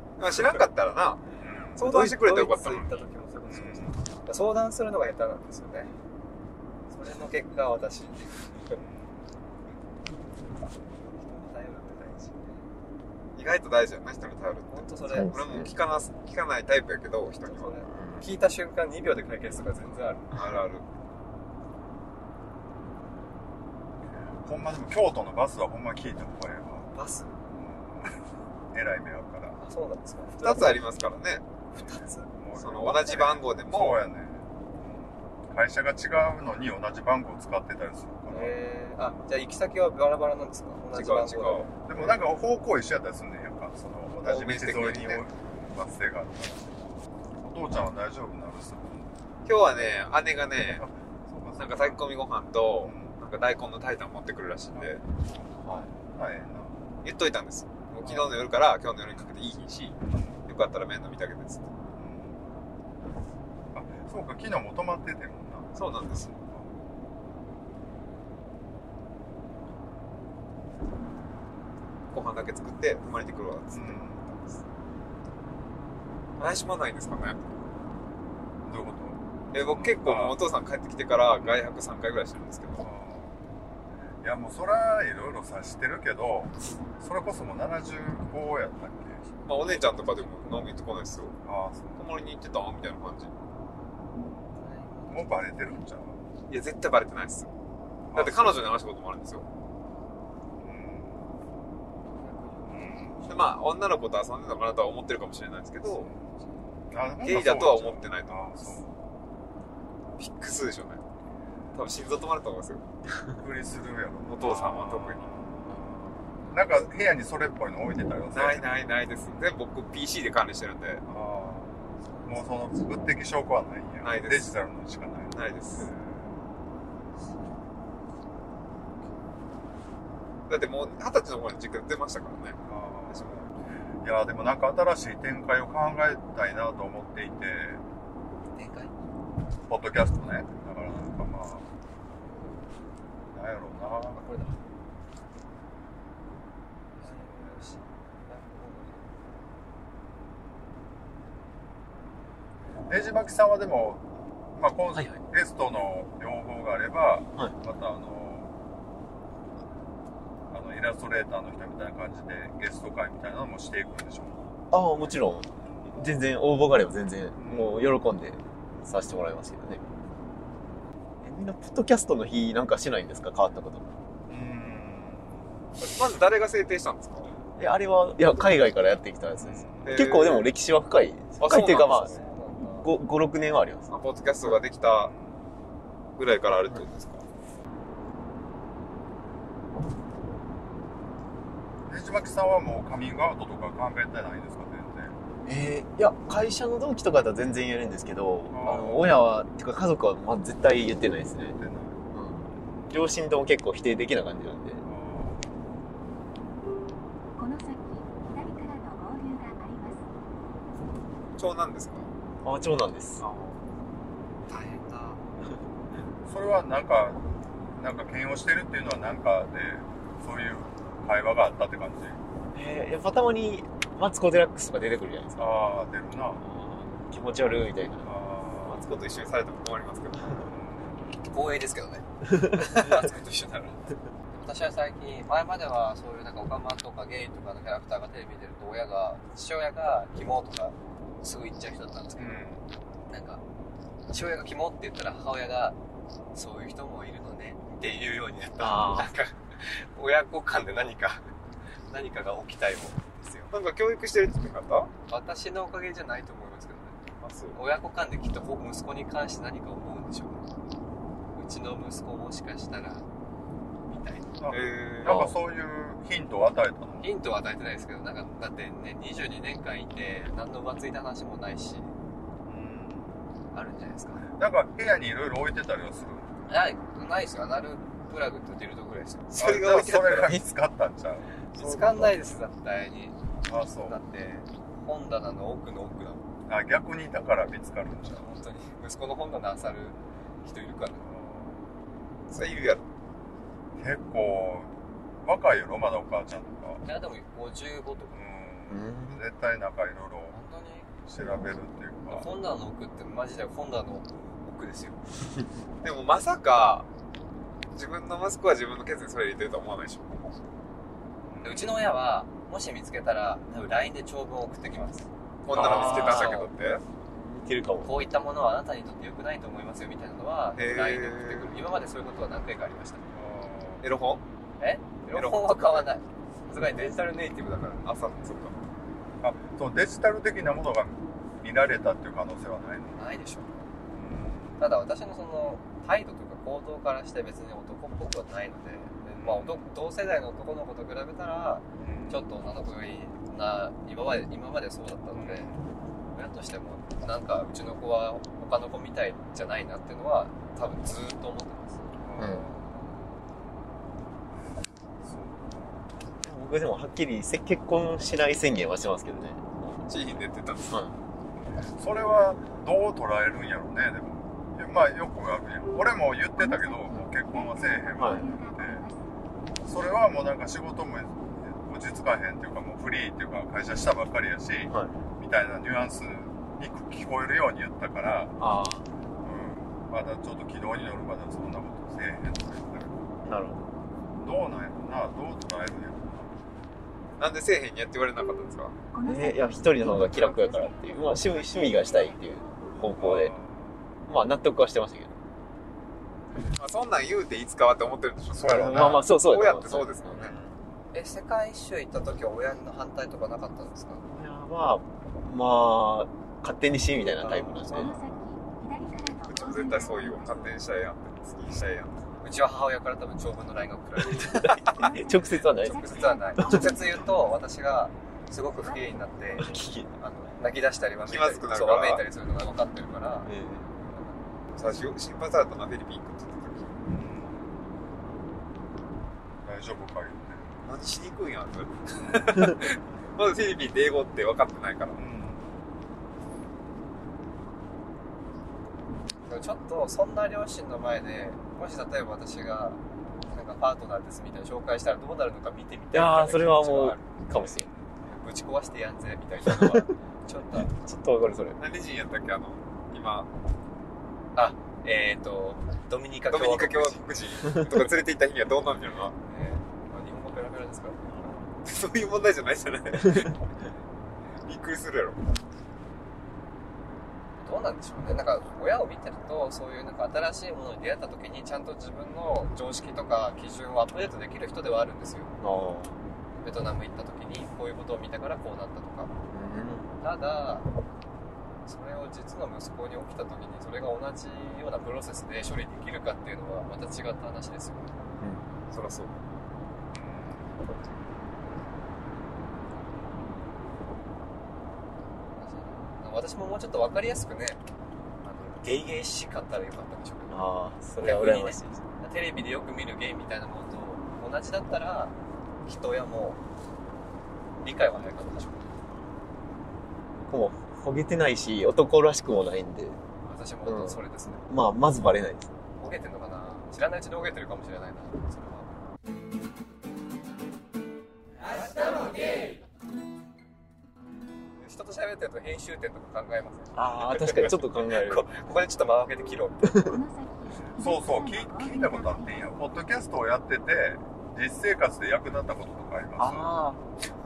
まあ知らんかったらな、うん相談してくれたらよかったドイのツに。行った時もそういうことしました相談するのが下手なんですよねそれの結果は 私人に頼るって大事意外と大事やな、人に頼るって。本当それそう俺も聞かなす、聞かないタイプやけど、人には。聞いた瞬間2秒で解決とか全然あるあるある。ほんまでも京都のバスはほんま聞いた方がえバス えわえらい迷惑からあそうなんですか二つありますからね。 2つもうその同じ番号でそもう、やね会社が違うのに同じ番号使ってたりするから、えー、あじゃあ行き先はバラバラなんですか違同うじ番違号う。でもなんか方向一緒やったりすんねんやんかその同じ道沿いにねバス停があるからお父ちゃんは大丈夫なのす今日はね、姉がね、そうかなんか炊き込みご飯と、うなんか大根の炊いたの持ってくるらしいんで、んはいな言っといたんです。もう昨日の夜から今日の夜にかけていいし、よかったら麺の見てあげてっつって。あそうか昨日も泊まっててもんなそうなんです。ご飯だけ作って生まれてくるわっうつって。ん来週もないんですかねどういうことえ僕結構もうお父さん帰ってきてから外泊3回ぐらいしてるんですけどいやもうそらいろいろ察してるけどそれこそもう75やったっけまあお姉ちゃんとかでも飲みに行ってこないですよああそ泊まりに行ってたみたいな感じうもうバレてるんちゃういや絶対バレてないっすよだって彼女に話したこともあるんですようんでまあ女の子と遊んでたのかなとは思ってるかもしれないですけどあほんまそうゲイだとは思ってないと思いあまあすそビッグスでしょうね多分心臓止まると思いますようびっくりするやろお父さんは特になんか部屋にそれっぽいの置いてたよねないないないです全部僕 PC で管理してるんでああもうその物的証拠はないんやないですデジタルのしかないないですだってもう二十歳の頃に実家出ましたからねあ私もあいやでもなんか新しい展開を考えたいなと思っていてでかいポッドキャストねだからなんかまあなんやろうなあこれだねじまきさんはでも、まあ、今はいはいゲストの要望があれば、はいまたあのあのイラストレーターの人みたいな感じでゲスト会みたいなのもしていくんでしょうああ、もちろん。全然、応募があれば全然、もう喜んでさせてもらいますけどね。えみんな、ポッドキャストの日なんかしないんですか変わったこと。うんまず誰が制定したんですかえ、あれは、いや、海外からやってきたやつです。結構でも歴史は深いです。あ深いっていうかまあそう、 5、6年はあります。あポッドキャストができたぐらいからあるってことですか、ねじまきさんはもうカミングアウトとか考えてないんですかえーいや、会社の同期とかだと全然言えるんですけど、あーあの、親は、てか家族は、まあ、絶対言ってないですね全。然うん。両親とも結構否定的な感じなんで。この先、左からの合流があります。長男ですかあ、長男です。あ大変だそれはなんかなんか兼用してるっていうのはなんかでそういう会話があったって感じえーやっぱたまに、マツコ・デラックスとか出てくるじゃないですか。ああ出るな気持ち悪いみたいな。あマツコと一緒にされても困りますけ ど光栄ですけどねマツコと一緒なら私は最近前まではそういうなんかオカマとかゲイとかのキャラクターがテレビに出ると親が父親が「キモ」とかすぐ言っちゃう人だったんですけど、なんか父親が「キモ」って言ったら母親が「そういう人もいるのね」っていうようになったなあんか親子間で何か何かが起きたようですよなんか教育してるって言ってなかっ私のおかげじゃないと思いますけどねたあそう親子間できっと息子に関して何か思うんでしょうねうちの息子もしかしたらみたいなあえー、なんかそういうヒントを与えたのヒントは与えてないですけどなんかだってね22年間いて何の浮ついた話もないしうんあるんじゃないですか。なんか部屋にいろいろ置いてたりはするない、ないですよ。アナルプラグとデルドぐらいですよ。それが置いてあじゃあったあそれらが見つかったんちゃう見つかんないです、絶対に。あそうだって、本棚の奥の奥だもんあ逆にだから見つかるんちゃう本当に息子の本棚あさる人いるかなうそれいるやろん結構若いよろまだお母ちゃんとかいや、でも55とか。うんう絶対なんかいろいろ本当に調べるっていうか本棚の奥ってマジで本棚の奥ですよ。でもまさか自分の息子は自分のケツにそれ入れてるとは思わないでしょでうちの親は、もし見つけたら、多分 LINE で長文を送ってきます。女の見つけたんだけどって似てるかも。こういったものはあなたにとって良くないと思いますよみたいなのは、へー LINE で送ってくる。今までそういうことは何回かありました。エロ本エロ本は買わない。さすがにデデジジタタルルネイティブだから朝のそっかあそうデジタル的なものが見られたっていう可能性はないのないでしょ。ただ私のその態度というか行動からして別に男っぽくはないので、でまあ男同世代の男の子と比べたら、うんちょっと女の子がいいな、今まで、今までそうだったので、親としても、なんかうちの子は他の子みたいじゃないなっていうのは、多分ずーっと思ってます。うんそう僕でもはっきりせ結婚しない宣言はしてますけどね。地位に出てたそれはどう捉えるんやろうねでもいやまあよくあるやん俺も言ってたけどもう結婚はせえへんわって言って、それはもうなんか仕事も落ち着かへんっていうかもうフリーっていうか会社したばっかりやし、はいみたいなニュアンスに聞こえるように言ったから、あうん、まだちょっと軌道に乗るまではそんなことせえへんって言ったけどあ、なるほどうなんやろなどう捉えるんやろなんでせえへんにやって言われなかったんですかど。ね、いや、一人の方が気楽やからっていう。まあ、趣味、趣味がしたいっていう方向で。まあ、納得はしてましたけど。まあそんなん言うていつかはって思ってるんでしょそうやろうなまあまあ、そうそう親ってそうですもんねえ、世界一周行った時は親の反対とかなかったんですか親は、まあ、勝手にしみたいなタイプなんですね。うちも絶対そういうわ勝手にしたいやんって好きにしたいやんってうちは母親から多分長文の LINE が送られてる。直接はないです。直接は ない。直接言うと、私がすごく不機嫌になって、あの泣き出したりわめいたり気まずくなるそうからわめいたりするのが分かってるから、さし心配されたなフィリピン行くって言った時大丈夫かよね何しに行くんやんそれ まだフィリピンで英語って分かってないからでもちょっとそんな両親の前で、もし例えば私が、なんかパートナーですみたいな紹介したらどうなるのか見てみたいいなやーそれはもう気持ちがあるかもしれん。ぶち壊してやんぜみたいなのは、ちょっとある、ちょっとわかる、それ。何人やったっけあの今えっ、ー、と、ドミニカド共ミ和ニ国カ共和国人とか連れて行った日にはどうなんやろねなまあ日本語ペラペラですから。そういう問題じゃない じゃないびっくりするやろどうなんでしょうねなんか親を見てるとそういうなんか新しいものに出会った時にちゃんと自分の常識とか基準をアップデートできる人ではあるんですよベトナム行った時にこういうことを見たからこうなったとかただそれを実の息子に起きた時にそれが同じようなプロセスで処理できるかっていうのはまた違った話ですよねそらそう私ももうちょっと分かりやすくねあのゲイゲイしかったらよかったんでしょうけどああ、それは羨ましいです。テレビでよく見るゲイみたいなものと同じだったらきっと親も理解は早かったでしょうね僕もう、ほげてないし、男らしくもないんで、私うもんそれですねまあ、まずバレないです。ボケてんのかな知らないうちにボケてるかもしれないなそれは明日もゲイ人と喋ってると編集点とか考えますねああ、確かにちょっと考える。こここでちょっと間を空けて切ろうみたいそうそう聞い聞いたことあってんやポッドキャストをやってて実生活で役立ったこととかありまあな